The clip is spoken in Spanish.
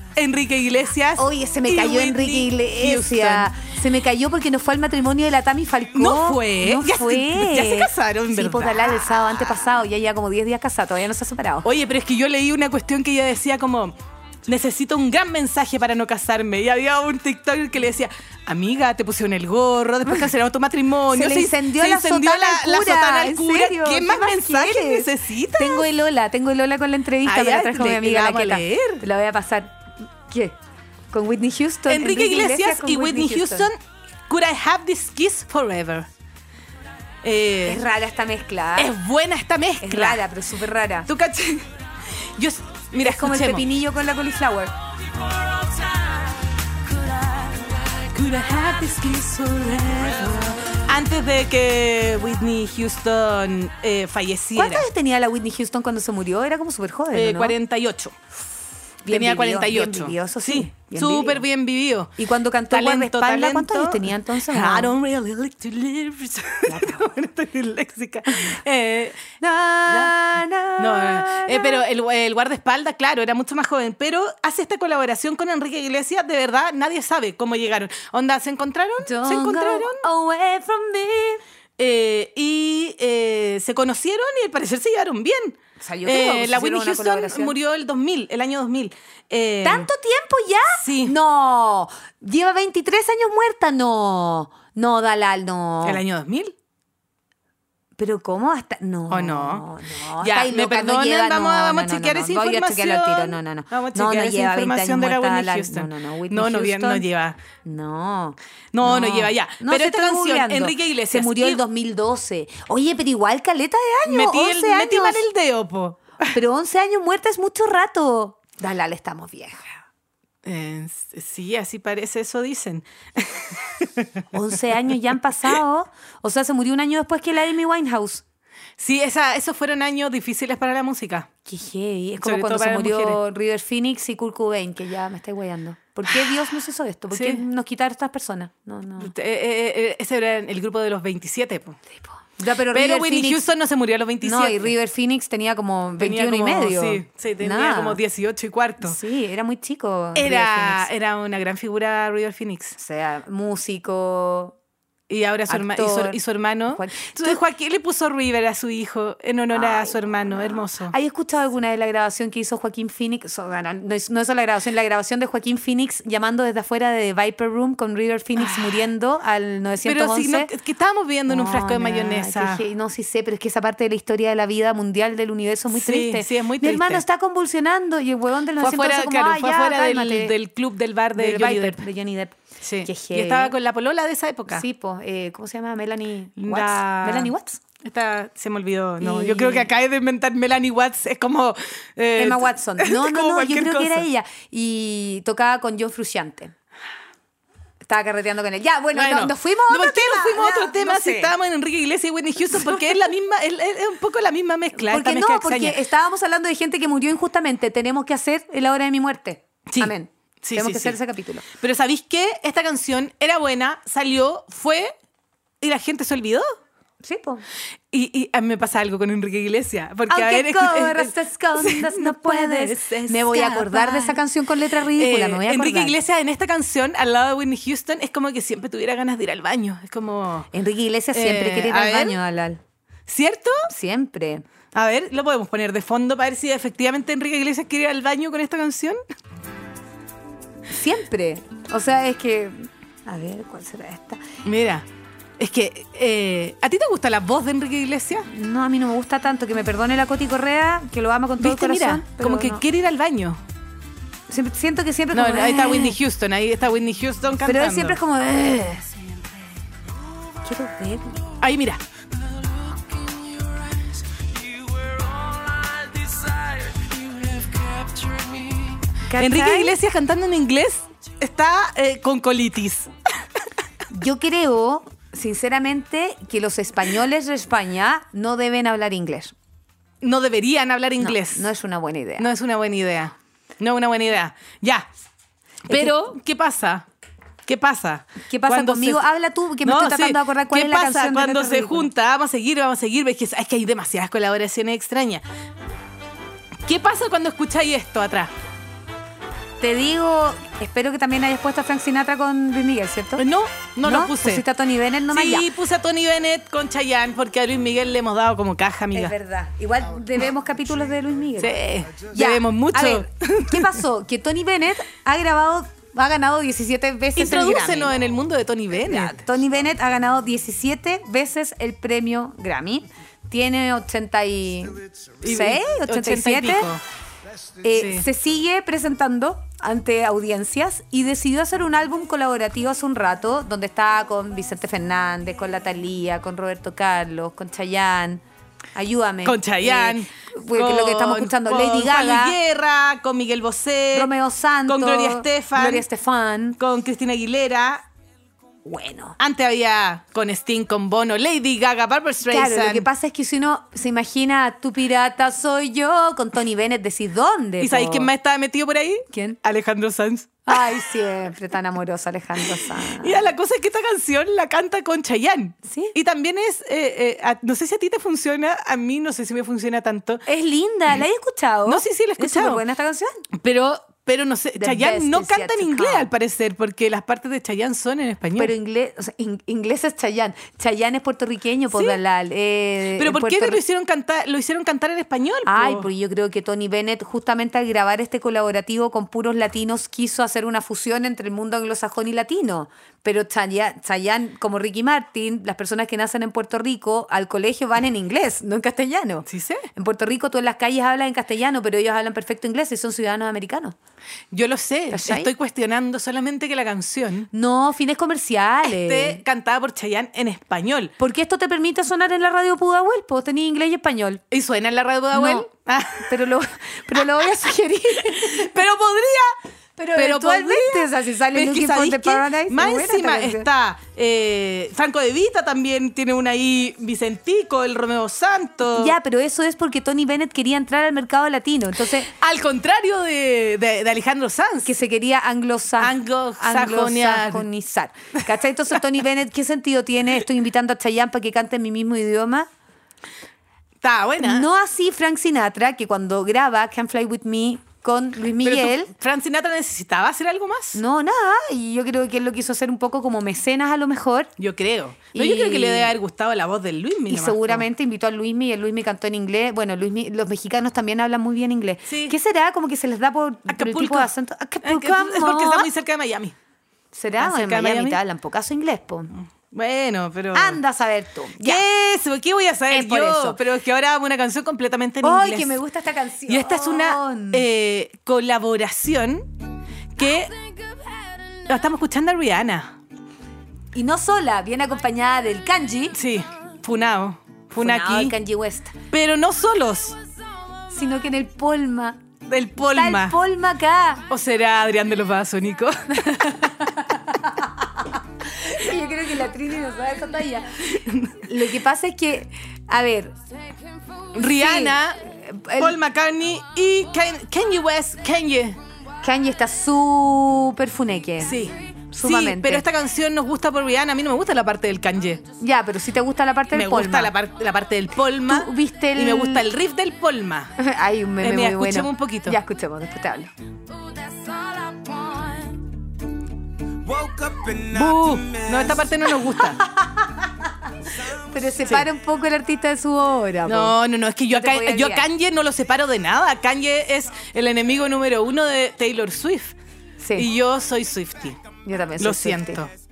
Enrique Iglesias. Oye, se me y cayó Whitney Enrique Iglesias. Houston. Se me cayó porque no fue al matrimonio de la Tami Falcón. No fue. No Ya se- fue. ya se casaron, Sí, ¿verdad? por Dalal el sábado antepasado. Ya lleva como 10 días casada. Todavía no se ha separado. Oye, pero es que yo leí una cuestión que ella decía como. Necesito un gran mensaje para no casarme. Y había un TikTok que le decía, amiga, te pusieron el gorro, después cancelaron tu matrimonio. Se le incendió la sotana al la cura, sotana al ¿en cura. serio? ¿Qué, ¿Qué más más mensaje quieres? necesitas? Tengo el hola, tengo el hola con la entrevista Ay, que la ay, trajo mi le- amiga la la vamos a Queta. leer. Te La voy a pasar. ¿Qué? Con Whitney Houston. Enrique Iglesias con y Whitney Houston, Could I Have This Kiss Forever? Eh, Es rara esta mezcla. ¿eh? es buena esta mezcla. Es rara, pero súper rara. ¿Tú caché? Yo, s- mira, Es como el escuchemos. pepinillo con la cauliflower. Could I have this kiss forever? Antes de que Whitney Houston eh, falleciera. ¿Cuántos años tenía la Whitney Houston cuando se murió? Era como súper joven. Eh, ¿o ¿no? 48. Bien tenía vivido, 48. bien vivido, eso sí, bien vivido. súper bien vivido. Y cuando cantó Guardaespaldas, ¿cuántos años talento. tenía entonces? I don't really like to live. Estoy disléxica. Eh, Na, na, no, no, no. Eh, na. pero el, el guardaespaldas, claro, era mucho más joven. Pero hace esta colaboración con Enrique Iglesias, de verdad, nadie sabe cómo llegaron. Onda, ¿se encontraron? Don't ¿Se encontraron? go away from me. Eh, y eh, se conocieron y al parecer se llevaron bien. O Eh, sea, yo creo que la hicieron Winnie una Houston colaboración. murió el 2000, el año 2000. Eh, ¿Tanto tiempo ya? Sí. No. Lleva 23 años muerta. No. No, Dalal, no. ¿El año 2000? Pero ¿cómo? Hasta... No. ¿O no? no, Ya, estáis me loca, no perdonan, lleva- vamos a- no, vamos a no, chequear no, no, esa Voy a chequear al tiro. información. No, no, no. Vamos a no, no chequear esa lleva 20 años información de la muerta, Whitney Dalal. Houston. No, no, no. Whitney No, no, bien, no Houston, lleva. No. No, no lleva, ya. Pero se esta estoy canción, googleando. Enrique Se Iglesias. murió Y- el 2012. Oye, pero igual caleta de años. Metí, el, 11 años. metí mal el dedo, po. Pero 11 años muerta es mucho rato. Dalal, estamos vieja. Eh, s- sí, así parece, eso dicen. 11 años ya han pasado. O sea, se murió un año después que la Amy Winehouse. Sí, esa, esos fueron años difíciles para la música. Qué heavy. Es como Sobre cuando todo para se las murió mujeres. River Phoenix y Kurt Cobain, que ya me estáis guayando. ¿Por qué Dios nos hizo esto? ¿Por Sí. qué nos quitaron estas personas? No, no. Eh, eh, eh, ese era el grupo de los 27, po. Ya, pero Pero River Whitney Phoenix- Houston no se murió a los 27. No, y River Phoenix tenía como 21 Tenía y como- medio. Sí, sí, tenía Nada. como 18 y cuarto. Sí, era muy chico. Era, River Phoenix. era una gran figura River Phoenix. O sea, músico. Y ahora su, herma- y Actor. su, y su hermano. Juan- Entonces, Joaquín le puso River a su hijo en honor a su hermano, hermoso. ¿Hay escuchado alguna de la grabación que hizo Joaquín Phoenix? O, bueno, no es, no es la grabación, la grabación de Joaquín Phoenix llamando desde afuera de Viper Room con River Phoenix muriendo al 911. Ah. Pero si no, que estábamos viviendo en un frasco de Mona, mayonesa. que dije, no, sí sé, pero es que esa parte de la historia de la vida mundial del universo es muy Sí, triste. sí, es muy Mi triste. hermano está convulsionando y el huevón del Fue 911 afuera, como, claro, ah, fue ya, afuera del, cálmate. del club del bar de Del Johnny Viper, Depp. de Johnny Depp. Sí. Qué Y heavy. estaba con la polola de esa época. Sí, po, eh, ¿cómo se llama? Melanie Watts. La- Melanie Watts. Esta se me olvidó. No, yo Y- creo que acabé de inventar Melanie Watts. Es como. eh, Emma Watson. es No, no, como no, yo cualquier creo que era cosa. ella. Y tocaba con John Frusciante. Estaba carreteando con él. Ya, bueno, no- nos fuimos a No, otro ¿por qué tema. Ah, nos fuimos a otro No tema si sé. estábamos en Enrique Iglesias y Whitney Houston? Porque es la misma, es, es- es un poco la misma mezcla. esta Porque no, mezcla porque extraña. estábamos hablando de gente que murió injustamente. Tenemos que hacer la hora de mi muerte. Sí. Amén. Sí, Tenemos sí, que sí. hacer ese capítulo. Pero ¿sabéis qué? Esta canción era buena, salió, fue y la gente se olvidó. Sí, po. Y, y a mí me pasa algo con Enrique Iglesias. Porque a ver, eh, Aunque escu- corras, te escondas, no puedes. Me voy a acordar de esa escapar. canción con letra ridícula, Eh, me voy a acordar. Enrique Iglesias en esta canción, al lado de Whitney Houston, es como que siempre tuviera ganas de ir al baño. Es como. Enrique Iglesias siempre Eh, quiere ir a al ver. baño, Alal. ¿Cierto? Siempre. A ver, lo podemos poner de fondo para ver si efectivamente Enrique Iglesias quiere ir al baño con esta canción. Siempre. O sea, es que. A ver, ¿cuál será esta? Mira, es que. eh, ¿A ti te gusta la voz de Enrique Iglesias? No, a mí no me gusta tanto. Que me perdone la Coti Correa, que lo ama con todo ¿Viste? el corazón. Mira, pero como que no. quiere ir al baño. Siempre- siento que siempre. No, como, ahí está "Eh". Whitney Houston, ahí está Whitney Houston cantando. Pero él siempre es como. "Eh". Quiero ver. Ahí mira. ¿Cachai? Enrique Iglesias cantando en inglés está eh, con colitis. Yo creo, sinceramente, que los españoles de España no deben hablar inglés. No deberían hablar No, inglés. No, es una buena idea. No es una buena idea. No es una buena idea. Ya. Pero, ¿qué pasa? ¿Qué pasa? ¿Qué pasa Cuando conmigo? Habla tú, que me estoy tratando de acordar cuál ¿Qué es la pasa canción de cuando Nata se Ridícula? junta? Vamos a seguir, vamos a seguir. Es que, es que hay demasiadas colaboraciones extrañas. ¿Qué pasa cuando escucháis esto atrás? Te digo, espero que también hayas puesto a Frank Sinatra con Luis Miguel, ¿cierto? Eh, No, no, lo puse. Pusiste a Tony Bennett nomás ya. sí, puse a Tony Bennett con Chayanne porque a Luis Miguel le hemos dado como caja, amiga. Es verdad. Igual debemos capítulos de Luis Miguel. Sí, Ya. debemos mucho. A ver, ¿qué pasó? Que Tony Bennett ha grabado, ha ganado 17 veces el Introdúcenos Grammy. en el mundo de Tony Bennett. Tony Bennett ha ganado 17 veces el premio Grammy. Tiene 86, Y- 87. y pico. Eh, Sí. Se sigue presentando ante audiencias y decidió hacer un álbum colaborativo hace un rato, donde está con Vicente Fernández, con la Thalía, con Roberto Carlos, con Chayanne. Ayúdame. Con Chayanne. Eh, porque lo que estamos con- escuchando, con Lady Juan Gaga, Luis Guerra, con Miguel Bosé. Romeo Santos, Con Gloria Estefan. Gloria Estefan. Con Cristina Aguilera. Bueno. Antes había con Sting, con Bono, Lady Gaga, Barbara Streisand. Claro, lo que pasa es que si uno se imagina a tu pirata soy yo con Tony Bennett, decís dónde. ¿Y sabéis po? quién más estaba metido por ahí? ¿Quién? Alejandro Sanz. Ay, siempre tan amorosa Alejandro Sanz. Y la cosa es que esta canción la canta con Chayanne. Ah. Sí. Y también es, eh, eh, a- no sé si a ti te funciona, a mí no sé si me funciona tanto, Es linda, ¿la he escuchado? No, sí, sí, la he ¿Es escuchado. súper buena esta canción? pero, pero no sé, best Chayanne no is yet canta to en inglés come. al parecer, porque las partes de Chayanne son en español. Pero inglés, o sea, in- inglés es Chayanne. Chayanne es puertorriqueño, por Dalal. Eh, ¿Pero en por qué Puerto lo Ri- hicieron cantar, lo hicieron cantar en español? po? Ay, porque yo creo que Tony Bennett, justamente al grabar este colaborativo con puros latinos, quiso hacer una fusión entre el mundo anglosajón y latino. Pero Chaya- Chayanne, como Ricky Martin, las personas que nacen en Puerto Rico, al colegio van en inglés, no en castellano. Sí sé. En Puerto Rico tú en las calles hablas en castellano, pero ellos hablan perfecto inglés y son ciudadanos americanos. Yo lo sé. ¿Cachai? Estoy cuestionando solamente que la canción No, fines comerciales. esté cantada por Chayanne en español. Porque esto te permite sonar en la radio Pudahuel, pues tenía inglés y español. ¿Y suena en la radio Pudahuel? No. Ah, Pero lo, pero lo voy a sugerir. pero podría. Pero, eventualmente, podría. o sea, si sale Pero es que, Looking for ¿sabéis the qué? Paradise, Más es buena esta encima canción. está eh, Franco De Vita también tiene una ahí, Vicentico, el Romeo Santos. Ya, pero eso es porque Tony Bennett quería entrar al mercado latino. Entonces, Al contrario de, de- de Alejandro Sanz. que se quería anglosaj- Anglosajonear. anglosajonizar. ¿Cachai? Entonces, Tony Bennett, ¿qué sentido tiene? Estoy invitando a Chayanne para que cante en mi mismo idioma. está buena. No así Frank Sinatra, que cuando graba Can Fly With Me con Luis Pero tú, Miguel... Frank Sinatra necesitaba hacer algo más. No, nada. Y yo creo que él lo quiso hacer un poco como mecenas a lo mejor. Yo creo. No, yo Y- creo que le debe haber gustado la voz del Luis Y seguramente invitó a Luismi y el Luismi cantó en inglés. Bueno, Luismi, los mexicanos también hablan muy bien inglés. Sí. ¿Qué será? Como que se les da por, por el tipo de acento. Acapulco, Es porque está amor. muy cerca de Miami. ¿Será? cerca en de Miami, Miami. Mm. te hablan pocazo inglés, po. Bueno, pero. Anda a saber tú. Ya. ¿Qué es? ¿Qué voy a saber Es por yo? eso. Pero es que ahora hago una canción completamente en ¡Ay, inglés. que me gusta esta canción! Y esta es una eh, colaboración que. Lo estamos escuchando a Rihanna. Y no sola, viene acompañada del kanji. Sí, Funao. Funado Funaki. el kanji West. Pero no solos. Sino que en el Polma. Del Está Polma. el Polma acá. ¿O será Adrián de los Babasónicos? Yo creo que la Trini nos da esa talla. Lo que pasa es que, a ver, Rihanna, el- Paul McCartney y Ken- Kanye West. Kanye. Kanye está súper funeque. Sí. Sumamente. Sí, pero esta canción nos gusta por Rihanna. A mí no me gusta la parte del kanje. Ya, pero si te gusta la parte Me del polma. gusta la, parte la parte del polma. ¿Tú viste el- Y me gusta el riff del polma. Hay un meme Eh, mira, muy bueno. escuchemos un poquito. Ya escuchemos, después te hablo. Woke up and ¡Bú! out No, esta parte no nos Ah, gusta. Pero separa un poco el artista de su obra. po. No, no, no, es que yo, a No te Kan- podía yo a olvidar. Kanye no lo separo de nada. Kanye es el enemigo número uno de Taylor Swift. Sí, Y yo soy Swifty. yo también soy Lo Swiftie. siento.